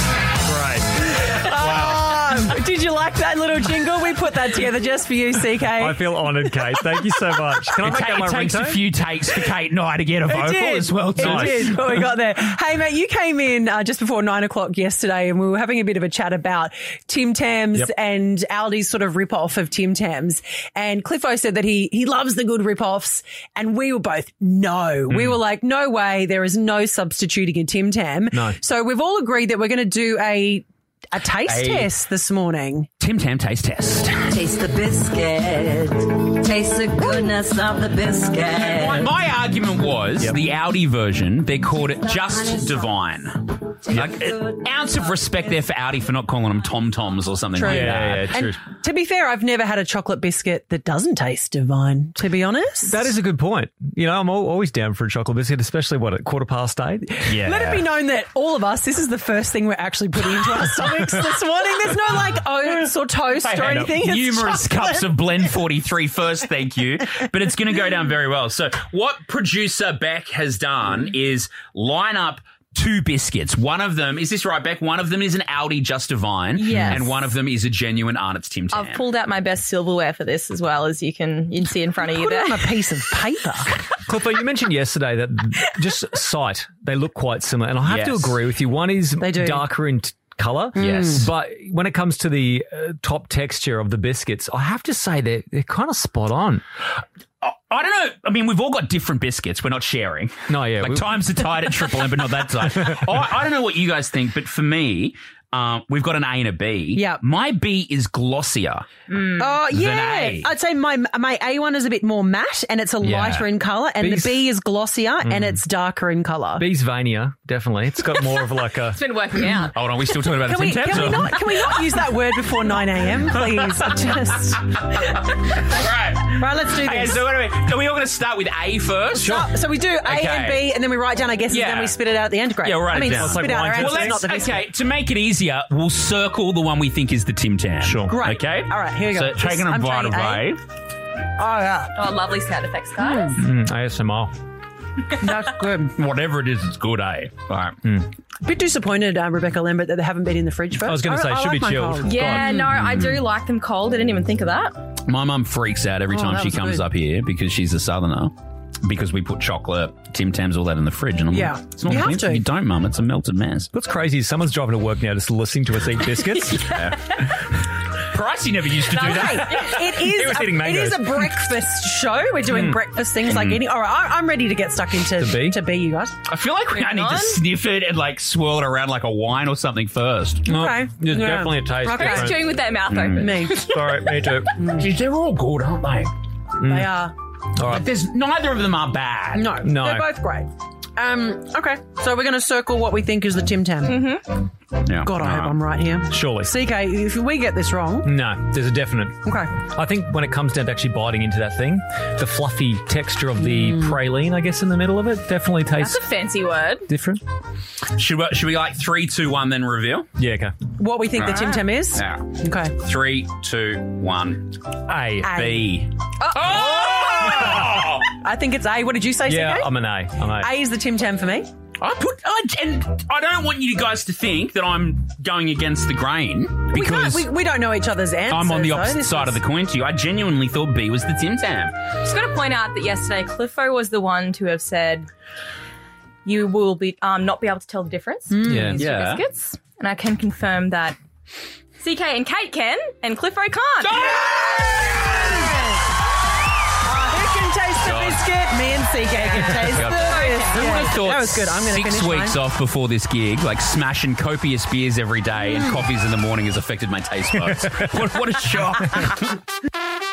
Oh, did you like that little jingle? We put that together just for you, CK. I feel honoured, Kate. Thank you so much. Can I It, make ta- that it my takes a ringtone? few takes for Kate and I to get a vocal as well. It too. did. What we got there. Hey, mate, you came in uh, just before nine o'clock yesterday, and we were having a bit of a chat about Tim Tams Yep. and Aldi's sort of rip off of Tim Tams. And Cliffo said that he he loves the good rip offs, and we were both no. Mm. We were like, no way, there is no substituting a Tim Tam. No. So we've all agreed that we're going to do a a taste A- test this morning. Tim Tam taste test. Taste the biscuit. Taste the goodness of the biscuit. My, my argument was the Audi version, they called it just divine. Like an ounce of respect there for Audi for not calling them Tom Toms or something True. like that. Yeah, yeah, true. And to be fair, I've never had a chocolate biscuit that doesn't taste divine. To be honest, That is a good point. You know, I'm al- always down for a chocolate biscuit, especially what at quarter past eight. Yeah. Let it be known that all of us, this is the first thing we're actually putting into our stomachs this morning. There's no like oats or toast or Had anything. It's Numerous chocolate. cups of Blend 43 first, thank you. But it's going to go down very well. So, what producer Beck has done is line up two biscuits. One of them, is this right, Beck? One of them is an Audi Just Divine. Yes. And one of them is a genuine Arnott's Tim Tam. I've pulled out my best silverware for this as well as you can you can see in front of you Put it there. on a piece of paper. Clifford, you mentioned yesterday that just sight, they look quite similar. And I have to Yes. Mm. agree with you. One is do. darker in t- colour. Yes. But when it comes to the uh, top texture of the biscuits, I have to say they're, they're kind of spot on. I don't know. I mean, we've all got different biscuits. We're not sharing. No, yeah. like we- times are tight at Triple M, but not that tight. I, I don't know what you guys think, but for me, um, we've got an A and a B. Yep. my B is glossier. Oh yeah, A. I'd say my my A one is a bit more matte and it's a Yeah. lighter in color, and Bees- the B is glossier Mm. and it's darker in color. Bees Vania, definitely. It's got more of like a. It's been working out. Hold on, we still talking about Can we, the Tim can we Tams? not can we not use that word before nine a.m. Please, just All right. right. Let's do Okay, this. so what are we? Are we all going to start with A first? Oh, so we do A and Okay. B, and then we write down our guesses, Yeah. and then we spit it out at the end. Great. Yeah, we'll write I it mean, down. It's spit like out our wine Well, answers, let's, not the biscuit. okay, to make it easier, we'll circle the one we think is the Tim Tam. Sure. Great. Okay? All right, here we go. So, taking a I'm bite of trying A. Oh yeah. Oh, lovely sound effects, guys. Mm, ASMR. That's good. Whatever it is, it's good A. All right. Bit disappointed, uh, Rebecca Lambert, that they haven't been in the fridge first. I was going to say, should like be my chilled. cold. Yeah, no, I do like them cold. I didn't even think of that. My mum freaks out every Oh, time that she was comes good. up here because she's a southerner. Because we put chocolate, Tim Tams, all that in the fridge, and I'm Yeah. like, it's not You have mint. to. You don't, mum. It's a melted mass. What's crazy is someone's driving to work now just listening to us eat biscuits. Pricey never used to do that. Hey, it is. He was a, eating it mangoes. Hmm. is a breakfast show. We're doing breakfast things like eating. All right, I- I'm ready to get stuck into To B? to B, you guys. I feel like we I need to on. sniff it and like swirl it around like a wine or something first. No, Okay. There's Yeah. definitely a taste Okay. Who's difference. doing with their mouth Hmm. open? Me, Sorry, me too. Mm. Geez, they're all good, aren't they? Hmm. they are. All right. There's neither of them are bad. No, No. they're both great. Um, okay, so we're going to circle what we think is the Tim Tam. Mm-hmm. Yeah. God, I hope Nah. I'm right here. Surely. CK, if we get this wrong, No, there's a definite. okay. I think when it comes down to actually biting into that thing, the fluffy texture of the praline, I guess, in the middle of it definitely tastes Hmm. That's a fancy word. different. Should we, should we like three, two, one, then reveal? Yeah, okay. What we think the Tim Tam is? Yeah. Okay. Three, two, one. A. B. Oh! I think it's A. What did you say, Yeah, CK? I'm an A. I'm a. A is the Tim Tam for me. I put, I, and I don't want you guys to think that I'm going against the grain We, can't, because we, we don't know each other's answers. I'm on the though. opposite This side of is- the coin to you. I genuinely thought B was the Tim Tam. Just got to point out that yesterday Cliffo was the one to have said, "You will be um, not be able to tell the difference." between Yeah. these two Yeah. biscuits, and I can confirm that CK and Kate can, and Cliffo can't. Who can taste the biscuit? Me and CK can taste the biscuit. Who would have thought That was good. I'm going to six finish weeks mine. off before this gig, like smashing copious beers every day Mm. and coffees in the morning has affected my taste buds? what, what a shock.